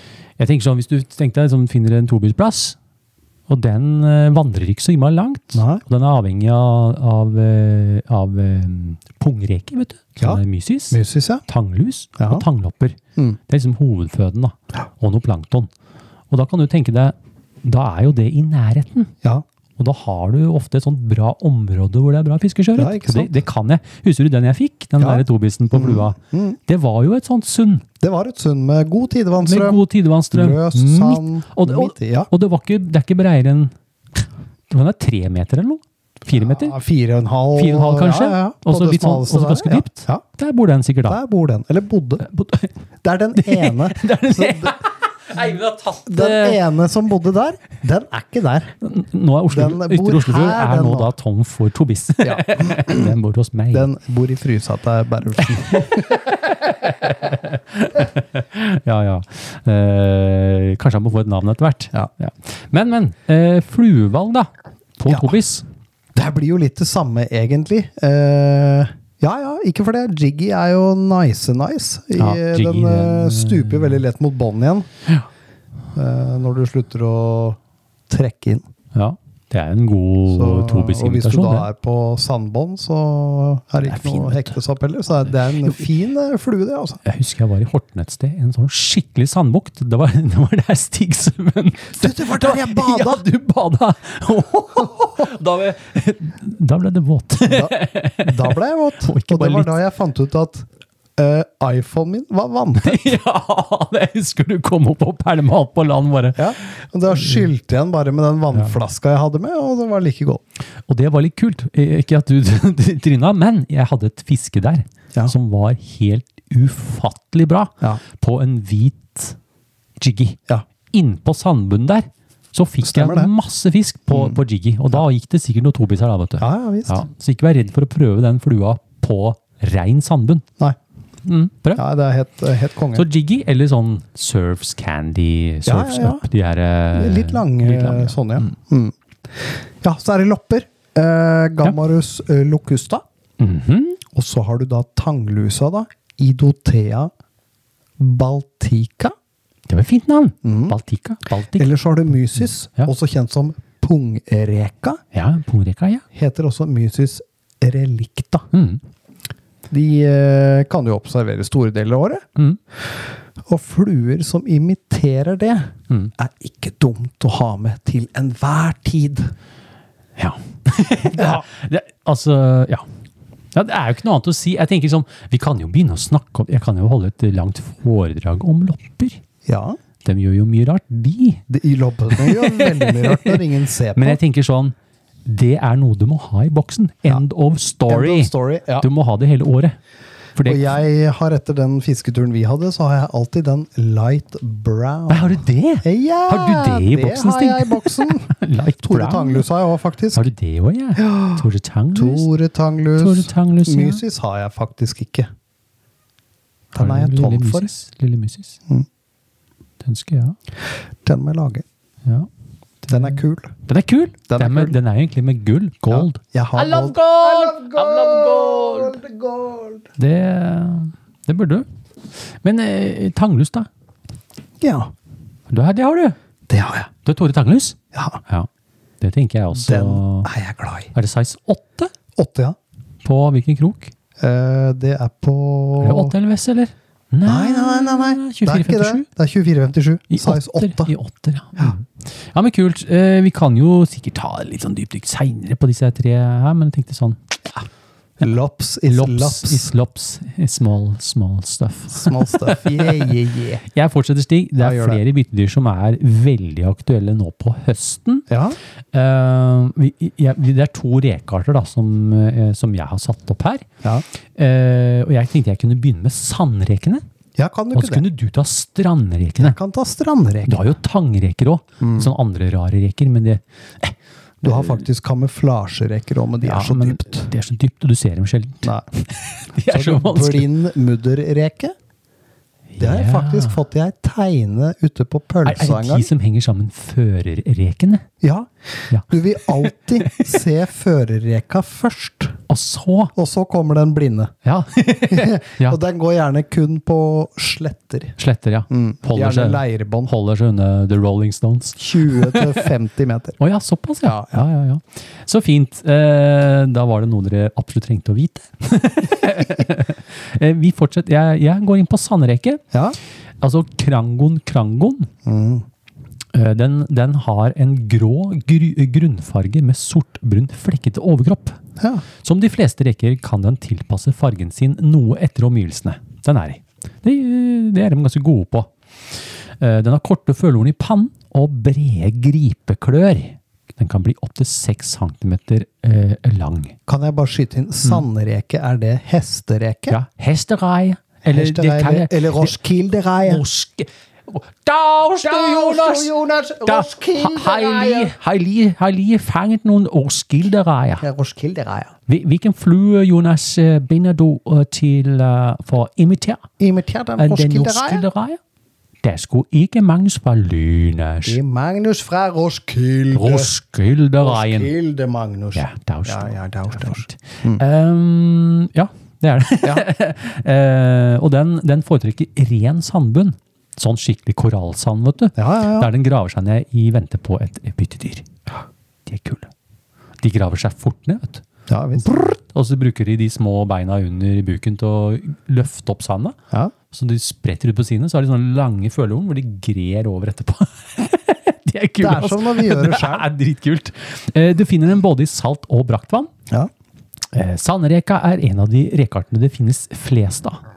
Jeg tenker sånn, Hvis du tenker deg sånn, finner en tobisplass, og den eh, vandrer ikke så innmari langt Nei. Og den er avhengig av, av, eh, av eh, pungreker, vet du. Ja. Som er mysis. Musis, ja. Tanglus Ja. og tanglopper. Mm. Det er liksom hovedføden. da. Og noe plankton. Og da kan du tenke deg Da er jo det i nærheten. Ja. Og da har du ofte et sånt bra område hvor det er bra fiskeskjøret. Ja, ikke det, sant? det kan jeg. Husker du den jeg fikk? Den Ja. Mm. der tobisen på flua. Det var jo et sånt sund Det var et sund med god med tidevannsstrøm. god tidevannsstrøm. Løs Midt- sand, og, det- og, midt i, ja. og det, var ikke, det er ikke breiere enn Det var da tre meter eller noe? Fire meter? Ja, fire og en halv. Fire og en halv, kanskje? Ja, ja, ja. Og så På det litt sånn- smaleste og så ganske der, ja. dypt. Ja. Der bor den sikkert, da. Der bor den. Eller bodde. Det er den ene. Så d- Eivind har tatt eh, den ene som bodde der, den er ikke der. Nå er Oslo, Den bor Ytre Oslofjord her, er den nå nå. da tom for tobis. Den bor hos meg. Den bor i frysa til Berulfsen. Ja, ja. Eh, kanskje han må få et navn etter hvert. Ja. Men, men. Eh, fluevalg, da. På Ja. tobis. Det her blir jo litt det samme, egentlig. Eh, ja, ja, ikke for det. Jiggy er jo nice-nice. Ja, Jiggy, den eh, den, stuper veldig lett mot bånd igjen. Eh, når du slutter å trekke inn. Ja. Det er en god Så- og hvis du tobissinvitasjon. da det. er på sandbånd, så er det Det er ikke noe å fint, vet du. hektes opp heller. Så det er en fin eh, flue, det, altså. Jeg husker jeg var i Horten et sted, i en sånn skikkelig sandbukt. Det var, det var der Stig Sømmen det var der jeg badet! Ja, du bada! da, ble, da ble det våt. Da ble jeg våt. Og Og ikke det bare var litt. da jeg fant ut at eh, iPhonen min var vanntett. ja, det husker du kom opp og pælma opp på land, bare. Ja. Og da skylte jeg den bare med den vannflaska jeg hadde med, og den var like god. Og det var litt kult. Eh, Ikke at du tryna, men jeg hadde et fiske der Ja. som var helt ufattelig bra. Ja. På en hvit jiggy. Ja. Innpå sandbunnen der så fikk Stemmer jeg det. Mm. masse fisk på, på jiggy. Og da gikk det sikkert noen tobiser her, da, vet du. Ja, ja visst. Ja, så ikke vær redd for å prøve den flua på rein sandbunn. Nei. Mm, prøv. Nei, det er helt, helt konge. Så jiggy eller sånn surfs candy, Ja, surfs ja, ja. up, de her eh, litt lange, litt lange, ja. sånne, ja. Mm. Ja, så er det lopper. Eh, Gammarus eh, locusta. Mhm. Og så har du da tanglusa, da. Idothea baltica. Det var et fint navn! Mm. Baltica. Baltic. Eller så har du mysis, Ja. også kjent som pungreka. Ja, pungreka, ja. Heter også mysis relicta. Mm. De eh, kan jo observere store deler av året. Mm. Og fluer som imiterer det, Mm. er ikke dumt å ha med til enhver tid. Ja. det, altså, ja. ja. Det er jo ikke noe annet å si. Jeg tenker sånn, Vi kan jo begynne å snakke om Jeg kan jo holde et langt foredrag om lopper. Ja. De gjør jo mye rart, de. Det, I lobbene gjør veldig mye rart når ingen ser på. Men jeg tenker sånn Det er noe du må ha i boksen. End of story. End of story, ja. Du må ha det hele året. For det, Og jeg har etter den fisketuren vi hadde, så har jeg alltid den light brown. Eh, Nei, har du det? Ja, Har du det i boksen, Stig? Det har jeg i boksen. Light Tore brown. Tanglus har jeg òg, faktisk. Har du det òg, ja? Tore Tanglus? Tore Tanglus. Tore Tanglus, ja. Mysis har jeg faktisk ikke. Har Den er du jeg tom Lille for. Mm. Mysis? Lille Mysis. Den skal jeg ha. Den må jeg lage. Ja. Den er kul. Den er kul! Den Den er er, med, kul. den er egentlig med gull. Gold. Ja, jeg har gold. Det, det burde du. Men eh, Tanglus, da? Ja, Du, har- det har du! det har jeg. Du er Tore Tanglus? Ja, Ja. Det tenker jeg også. Den er jeg glad i. Er det size 8? Åtte, ja. På hvilken krok? Eh, Det er på Er det 8 LVS, eller? Nei, nei, nei. nei, nei. Det er ikke det. 2457. Det er 2457. I Size åtter, 8. I åtter, ja. Mm. ja, men kult. Eh, Vi kan jo sikkert ta litt sånn dypdykk seinere på disse tre her, men jeg tenkte sånn Lops is Lops, lops. is lops is small, small stuff. Small stuff. Yeah, yeah, yeah. Jeg fortsetter, Stig. Det er Ja, gjør det. flere byttedyr som er veldig aktuelle nå på høsten. Ja, Eh, vi, jeg, vi- det er to rekearter da, som, eh, som jeg har satt opp her. ja. Eh, og jeg tenkte jeg kunne begynne med sandrekene. ja kan du Og ikke så det? kunne du ta strandrekene. Jeg kan ta Du strandreker. har jo tangreker òg. Mm. Sånne andre rare reker, men det Du har faktisk kamuflasjereker òg, men de Ja, er så men dypt. Det er så dypt, og du ser dem sjelden. Nei. De er så Så har du vanskelig. Sånn blind mudderreke. Det har jeg Ja. faktisk fått i ei teine ute på Er, er pølsa en det de gang. som henger sammen førerrekene? Ja. Ja. Du vil alltid se førerreka først, Og så og så kommer den blinde. Ja. ja. Og Mm. den går gjerne kun på sletter. Sletter, ja. Mm, Holder Gjerne seg, leirbånd. holder seg unna The Rolling Stones. 20-50 meter. Å ja, såpass, ja. Ja, Ja, ja, ja. Så fint. Eh, da var det noe dere absolutt trengte å vite. eh, vi fortsetter. Jeg, jeg går inn på sandreke. Ja. Mm. Altså Krangon Krangon. Eh, Den, den har en grå gru, grunnfarge med sortbrun flekkete overkropp. Ja. Som de fleste reker kan den tilpasse fargen sin noe etter omgivelsene den er i. Det, eh, det er de ganske gode på. Eh, Den har korte følehorn i pannen og brede gripeklør. Den kan bli opptil 6 cm eh, lang. Kan jeg bare skyte inn? Sandreke, er det hestereke? Mm. Ja, hesterei. Eller, det Hestereie, kan jeg- eller roskildereie? Roske... Dauste, Jonas! Roskildereier! Har lige fanget noen roskildereier. Ja, roskildereie. Hvil- Hvilken flue, Jonas, eh, binder du eh, til eh, for å imitere Imitert eh, en den roskildereie? roskildereia? Det skulle ikke manges fra Lynas. Det er Magnus fra Roskilde. Roskildereien. Roskilde, Magnus. Ja, Dauste. Ja, Hm. ja, Dauste. Ehm, ja, det er det. Eh, og den, den foretrekker ren sandbunn. Sånn skikkelig korallsand, vet du. Ja, ja, ja. Der den graver seg ned i vente på et byttedyr. De vanvittige kulde. De graver seg fort ned, vet du. Ja visst. Og så bruker de de små beina under buken til å løfte opp sanda. Ja. Så de spretter ut på sidene, så har de sånne lange følehorn hvor de grer over etterpå. de er kule, altså. Det er som når vi gjør det Det er dritkult. Eh, Du finner dem både i salt og braktvann. Ja. Eh, Sandreka er en av de rekeartene det finnes flest av.